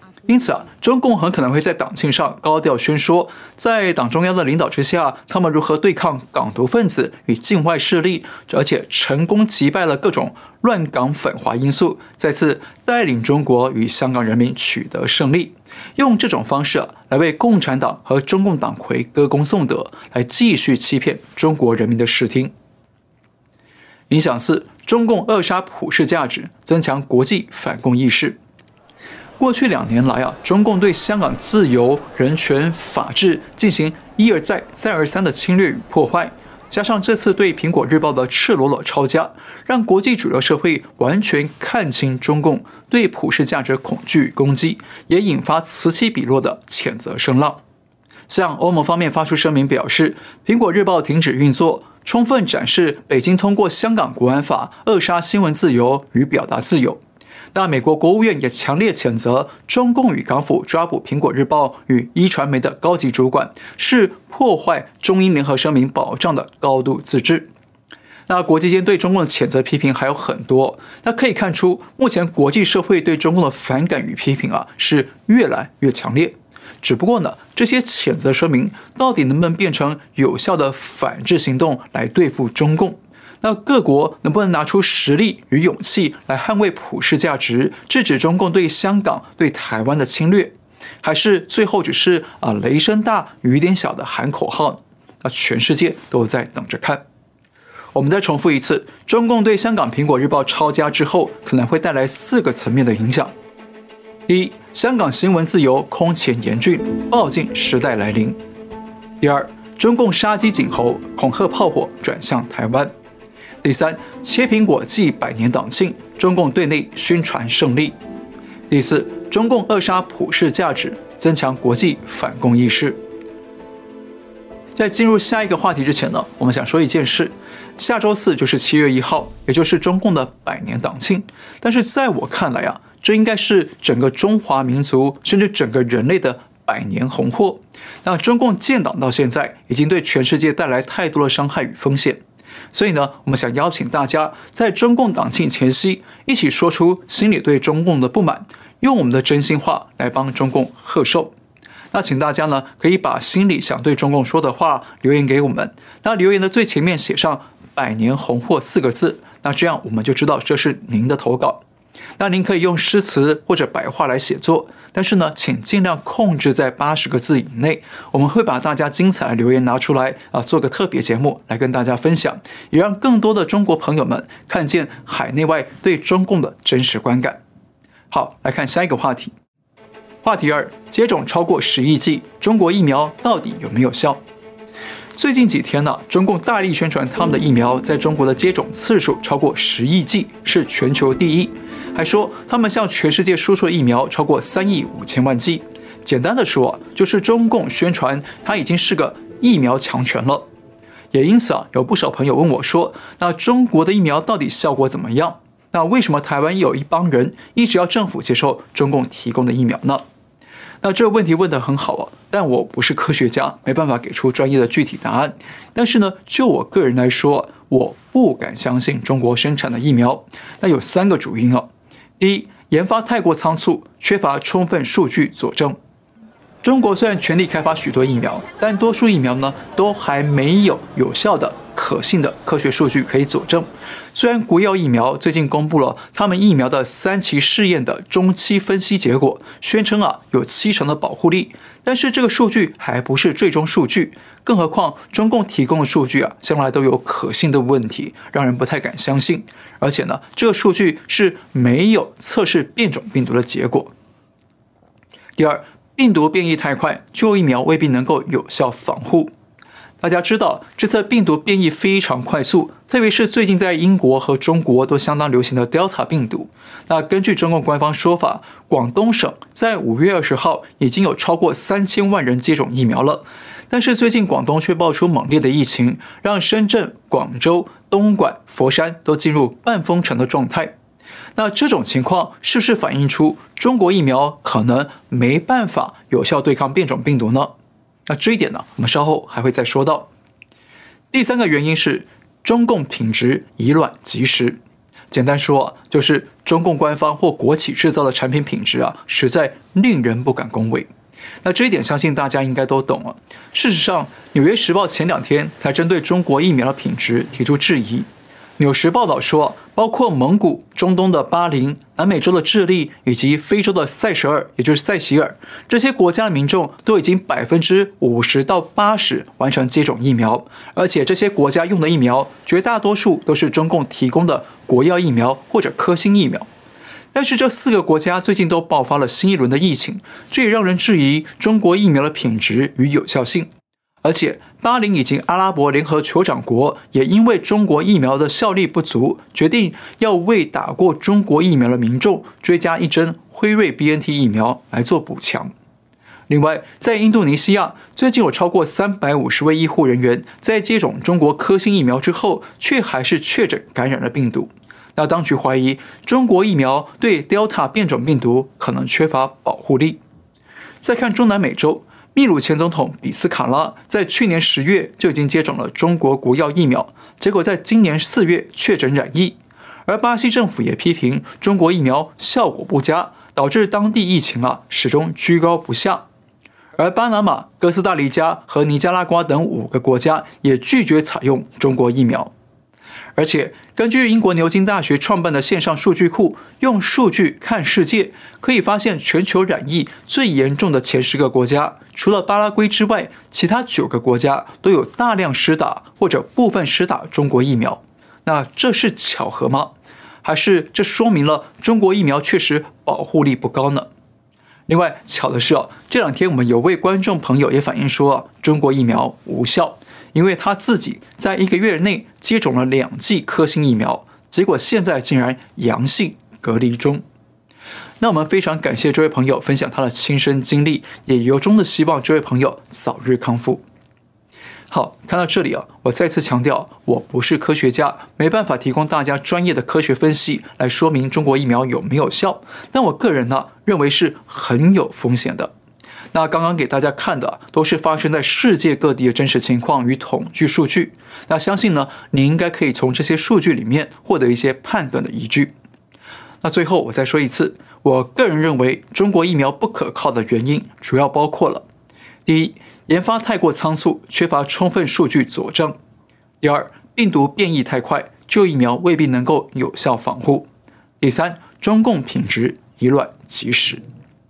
因此啊，中共很可能会在党庆上高调宣说，在党中央的领导之下，他们如何对抗港独分子与境外势力，而且成功击败了各种乱港反华因素，再次带领中国与香港人民取得胜利。用这种方式，来为共产党和中共党魁歌功颂德，来继续欺骗中国人民的视听。影响四：中共扼杀普世价值，增强国际反共意识。过去两年来啊，中共对香港自由、人权、法治进行一而再、再而三的侵略与破坏，加上这次对《苹果日报》的赤裸裸抄家，让国际主流社会完全看清中共对普世价值恐惧与攻击，也引发此起彼落的谴责声浪。向欧盟方面发出声明表示，《苹果日报》停止运作，充分展示北京通过香港国安法扼杀新闻自由与表达自由。那美国国务院也强烈谴责中共与港府抓捕苹果日报与一传媒的高级主管，是破坏中英联合声明保障的高度自治。那国际间对中共的谴责批评还有很多，那可以看出，目前国际社会对中共的反感与批评啊是越来越强烈。只不过呢，这些谴责声明到底能不能变成有效的反制行动来对付中共？那各国能不能拿出实力与勇气来捍卫普世价值，制止中共对香港、对台湾的侵略，还是最后只是啊雷声大雨点小的喊口号？那全世界都在等着看。我们再重复一次，中共对香港《苹果日报》抄家之后，可能会带来四个层面的影响：第一，香港新闻自由空前严峻，报禁时代来临；第二，中共杀鸡儆猴，恐吓炮火转向台湾。第三，切苹果祭百年党庆，中共对内宣传胜利。第四，中共扼杀普世价值，增强国际反共意识。在进入下一个话题之前呢，我们想说一件事：下周四就是七月一号，也就是中共的百年党庆。但是在我看来啊，这应该是整个中华民族甚至整个人类的百年红祸。那中共建党到现在，已经对全世界带来太多的伤害与风险。所以呢，我们想邀请大家在中共党庆前夕，一起说出心里对中共的不满，用我们的真心话来帮中共贺寿。那请大家呢，可以把心里想对中共说的话留言给我们。那留言的最前面写上“百年红祸”四个字，那这样我们就知道这是您的投稿。那您可以用诗词或者白话来写作。但是呢，请尽量控制在八十个字以内。我们会把大家精彩的留言拿出来啊，做个特别节目来跟大家分享，也让更多的中国朋友们看见海内外对中共的真实观感。好，来看下一个话题。话题二：接种超过十亿剂中国疫苗到底有没有效？最近几天呢，中共大力宣传他们的疫苗在中国的接种次数超过十亿剂，是全球第一。还说他们向全世界输出的疫苗超过三亿五千万剂。简单的说，就是中共宣传它已经是个疫苗强权了。也因此啊，有不少朋友问我说：“那中国的疫苗到底效果怎么样？那为什么台湾有一帮人一直要政府接受中共提供的疫苗呢？”那这个问题问得很好啊，但我不是科学家，没办法给出专业的具体答案。但是呢，就我个人来说，我不敢相信中国生产的疫苗。那有三个主因啊。第一，研发太过仓促，缺乏充分数据佐证。中国虽然全力开发许多疫苗，但多数疫苗呢都还没有有效的、可信的科学数据可以佐证。虽然国药疫苗最近公布了他们疫苗的三期试验的中期分析结果，宣称啊有七成的保护力，但是这个数据还不是最终数据。更何况中共提供的数据啊，向来都有可信的问题，让人不太敢相信。而且呢，这个数据是没有测试变种病毒的结果。第二，病毒变异太快，旧疫苗未必能够有效防护。大家知道，这次病毒变异非常快速，特别是最近在英国和中国都相当流行的 Delta 病毒。那根据中共官方说法，广东省在五月二十号已经有超过三千万人接种疫苗了。但是最近广东却爆出猛烈的疫情，让深圳、广州、东莞、佛山都进入半封城的状态。那这种情况是不是反映出中国疫苗可能没办法有效对抗变种病毒呢？那这一点呢，我们稍后还会再说到。第三个原因是中共品质以卵击石。简单说，就是中共官方或国企制造的产品品质啊，实在令人不敢恭维。那这一点，相信大家应该都懂了。事实上，《纽约时报》前两天才针对中国疫苗的品质提出质疑。纽时报道说，包括蒙古、中东的巴林、南美洲的智利以及非洲的塞舌尔，也就是塞西尔，这些国家的民众都已经百分之五十到八十完成接种疫苗，而且这些国家用的疫苗绝大多数都是中共提供的国药疫苗或者科兴疫苗。但是这四个国家最近都爆发了新一轮的疫情，这也让人质疑中国疫苗的品质与有效性。而且，巴林以及阿拉伯联合酋长国也因为中国疫苗的效力不足，决定要为打过中国疫苗的民众追加一针辉瑞 BNT 疫苗来做补强。另外，在印度尼西亚，最近有超过三百五十位医护人员在接种中国科兴疫苗之后，却还是确诊感染了病毒。那当局怀疑中国疫苗对 Delta 变种病毒可能缺乏保护力。再看中南美洲。秘鲁前总统比斯卡拉在去年十月就已经接种了中国国药疫苗，结果在今年四月确诊染疫。而巴西政府也批评中国疫苗效果不佳，导致当地疫情啊始终居高不下。而巴拿马、哥斯达黎加和尼加拉瓜等五个国家也拒绝采用中国疫苗。而且，根据英国牛津大学创办的线上数据库，用数据看世界，可以发现全球染疫最严重的前十个国家，除了巴拉圭之外，其他九个国家都有大量施打或者部分施打中国疫苗。那这是巧合吗？还是这说明了中国疫苗确实保护力不高呢？另外，巧的是哦，这两天我们有位观众朋友也反映说，中国疫苗无效。因为他自己在一个月内接种了两剂科兴疫苗，结果现在竟然阳性隔离中。那我们非常感谢这位朋友分享他的亲身经历，也由衷的希望这位朋友早日康复。好，看到这里啊，我再次强调，我不是科学家，没办法提供大家专业的科学分析来说明中国疫苗有没有效。但我个人呢，认为是很有风险的。那刚刚给大家看的都是发生在世界各地的真实情况与统计数据。那相信呢，你应该可以从这些数据里面获得一些判断的依据。那最后我再说一次，我个人认为中国疫苗不可靠的原因主要包括了：第一，研发太过仓促，缺乏充分数据佐证；第二，病毒变异太快，旧疫苗未必能够有效防护；第三，中共品质以卵击石。